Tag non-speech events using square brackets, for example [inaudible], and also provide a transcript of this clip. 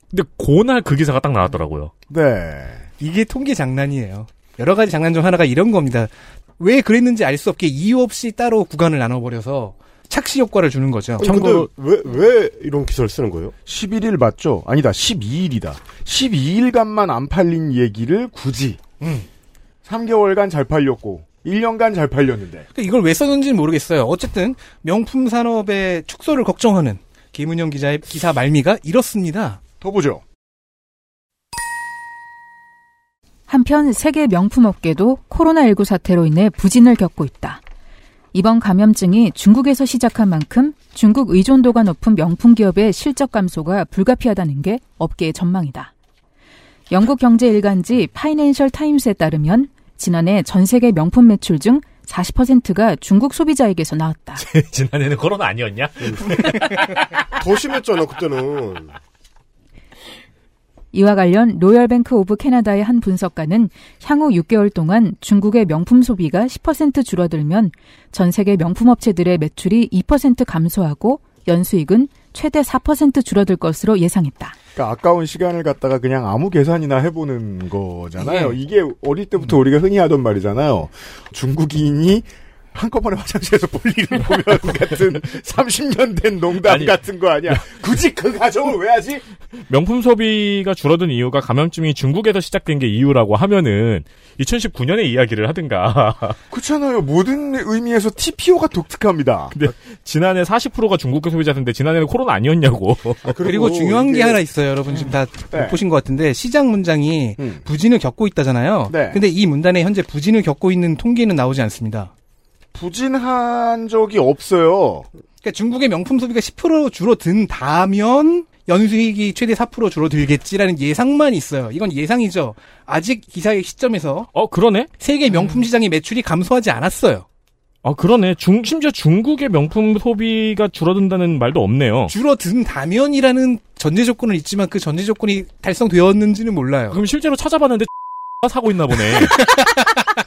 근데 그날 그 기사가 딱 [laughs] 나왔더라고요. 네. 이게 통계 장난이에요. 여러 가지 장난 중 하나가 이런 겁니다. 왜 그랬는지 알 수 없게 이유 없이 따로 구간을 나눠버려서 착시 효과를 주는 어, 거죠. 아니, 참고로- 근데 왜, 왜 이런 기사를 쓰는 거예요? 11일 맞죠? 아니다, 12일이다. 12일간만 안 팔린 얘기를 굳이. 음. 3개월간 잘 팔렸고, 1년간 잘 팔렸는데. 그러니까 이걸 왜 썼는지는 모르겠어요. 어쨌든 명품 산업의 축소를 걱정하는 김은영 기자의 기사 말미가 이렇습니다. 더 보죠. 한편 세계 명품 업계도 코로나19 사태로 인해 부진을 겪고 있다. 이번 감염증이 중국에서 시작한 만큼 중국 의존도가 높은 명품 기업의 실적 감소가 불가피하다는 게 업계의 전망이다. 영국 경제 일간지 파이낸셜 타임스에 따르면 지난해 전 세계 명품 매출 중 40%가 중국 소비자에게서 나왔다. 지난해는 코로나 [laughs] 아니었냐? 더 심했잖아 그때는. 이와 관련 로열뱅크 오브 캐나다의 한 분석가는 향후 6개월 동안 중국의 명품 소비가 10% 줄어들면 전 세계 명품 업체들의 매출이 2% 감소하고 연수익은 최대 4% 줄어들 것으로 예상했다. 그러니까 아까운 시간을 갖다가 그냥 아무 계산이나 예. 음. 해보는 거잖아요. 이게 어릴 때부터 우리가 흔히 하던 말이잖아요. 중국인이 한꺼번에 화장실에서 볼일을 [laughs] 보면 같은 30년 된 농담 아니. 같은 거 아니야. 굳이 그 가정을 왜 하지? 명품 소비가 줄어든 이유가 감염증이 중국에서 시작된 게 이유라고 하면은 2019년에 이야기를 하든가 [laughs] 그렇잖아요. 모든 의미에서 TPO가 독특합니다. 지난해 40%가 중국계 소비자인데 지난해는 코로나 아니었냐고. 그리고 중요한 게 이게- 하나 있어요. 여러분 지금 다 못 네. 보신 것 같은데 시장 문장이 음. 부진을 겪고 있다잖아요. 네. 근데 이 문단에 현재 부진을 겪고 있는 통계는 나오지 않습니다. 부진한 적이 없어요. 그러니까 중국의 명품 소비가 10% 줄어든다면 연수익이 최대 4% 줄어들겠지라는 예상만 있어요. 이건 예상이죠. 아직 기사의 시점에서 어 그러네. 음. 세계 명품 시장의 매출이 감소하지 않았어요. 아 그러네. 중 심지어 중국의 명품 소비가 줄어든다는 말도 없네요. 줄어든다면이라는 전제 조건은 있지만 그 전제 조건이 달성되었는지는 몰라요. 그럼 실제로 찾아봤는데 [laughs] 사고 [laughs] 있나 보네.